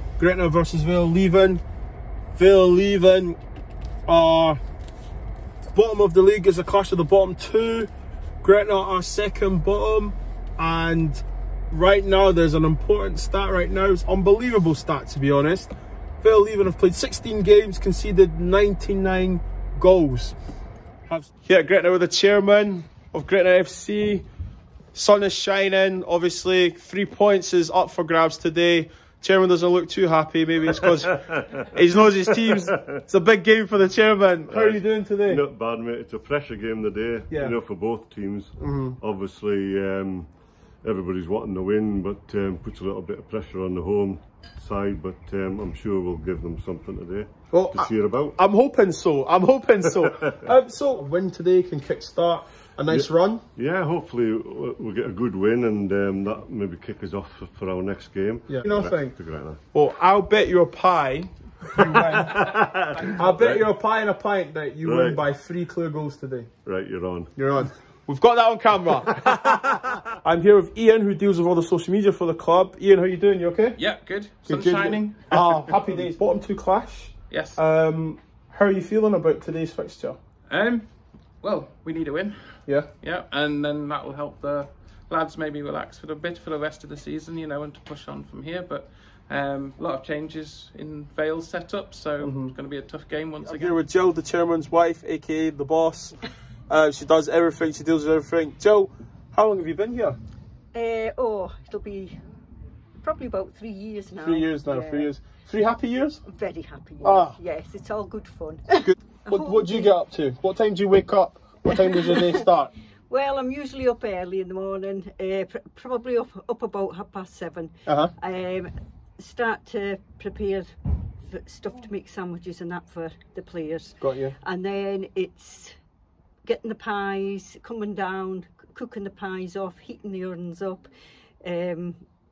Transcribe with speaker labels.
Speaker 1: Gretna versus Vale Leithen. Vale Leithen are bottom of the league is a clash of the bottom two. Gretna are second bottom and right now there's an important stat right now. It's unbelievable stat to be honest. Vale Leithen have played 16 games, conceded 99 goals. Here at Gretna with the chairman of Gretna FC. Sun is shining, obviously. Three points is up for grabs today. Chairman doesn't look too happy. Maybe it's because he knows his team's. It's a big game for the chairman. How are you doing today?
Speaker 2: Not bad, mate. It's a pressure game today.
Speaker 1: Yeah.
Speaker 2: You know, for both teams.
Speaker 1: Mm-hmm.
Speaker 2: Obviously, um, everybody's wanting to win, but um, puts a little bit of pressure on the home side. But um, I'm sure we'll give them something today
Speaker 1: Well,
Speaker 2: to
Speaker 1: I-
Speaker 2: cheer about.
Speaker 1: I'm hoping so. I'm hoping so. um, so win today can kickstart a nice run.
Speaker 2: yeah, hopefully we'll we'll get a good win and um, that maybe kick us off for- for our next game.
Speaker 1: Yeah. You know, I think. Well, I'll bet you a pie. I'll bet you a pie and a pint that you win by three clear goals today.
Speaker 2: Right, you're on.
Speaker 1: You're on. We've got that on camera. I'm here with Ian, who deals with all the social media for the club. Ian, how are you doing? You okay?
Speaker 3: Yeah, good.
Speaker 1: Good,
Speaker 3: Sun
Speaker 1: good.
Speaker 3: shining.
Speaker 1: Ah, happy days. Bottom two clash.
Speaker 3: Yes.
Speaker 1: Um, how are you feeling about today's fixture?
Speaker 3: Um, well, we need a win.
Speaker 1: Yeah.
Speaker 3: Yeah, and then that will help the lads maybe relax for a bit for the rest of the season, you know, and to push on from here. But um, a lot of changes in Vale's setup, so it's going to be a tough game once
Speaker 1: I'm
Speaker 3: again.
Speaker 1: here with Joe, the chairman's wife, aka the boss. Uh, she does everything. She deals with everything. Joe, how long have you been here?
Speaker 4: Uh, oh, it'll be probably about three years now.
Speaker 1: Three years now.
Speaker 4: Yeah.
Speaker 1: Three years. Three happy years.
Speaker 4: Very happy. Years.
Speaker 1: Ah.
Speaker 4: Yes, it's all good fun.
Speaker 1: Good. What, what do you get up to? What time do you wake up? What time does your day start?
Speaker 4: well, I'm usually up early in the morning, uh, pr- probably up up about half past seven.
Speaker 1: Uh huh.
Speaker 4: Um, start to prepare stuff to make sandwiches and that for the players.
Speaker 1: Got you.
Speaker 4: And then it's getting the pies, coming down, cooking the pies off, heating the urns up. Um,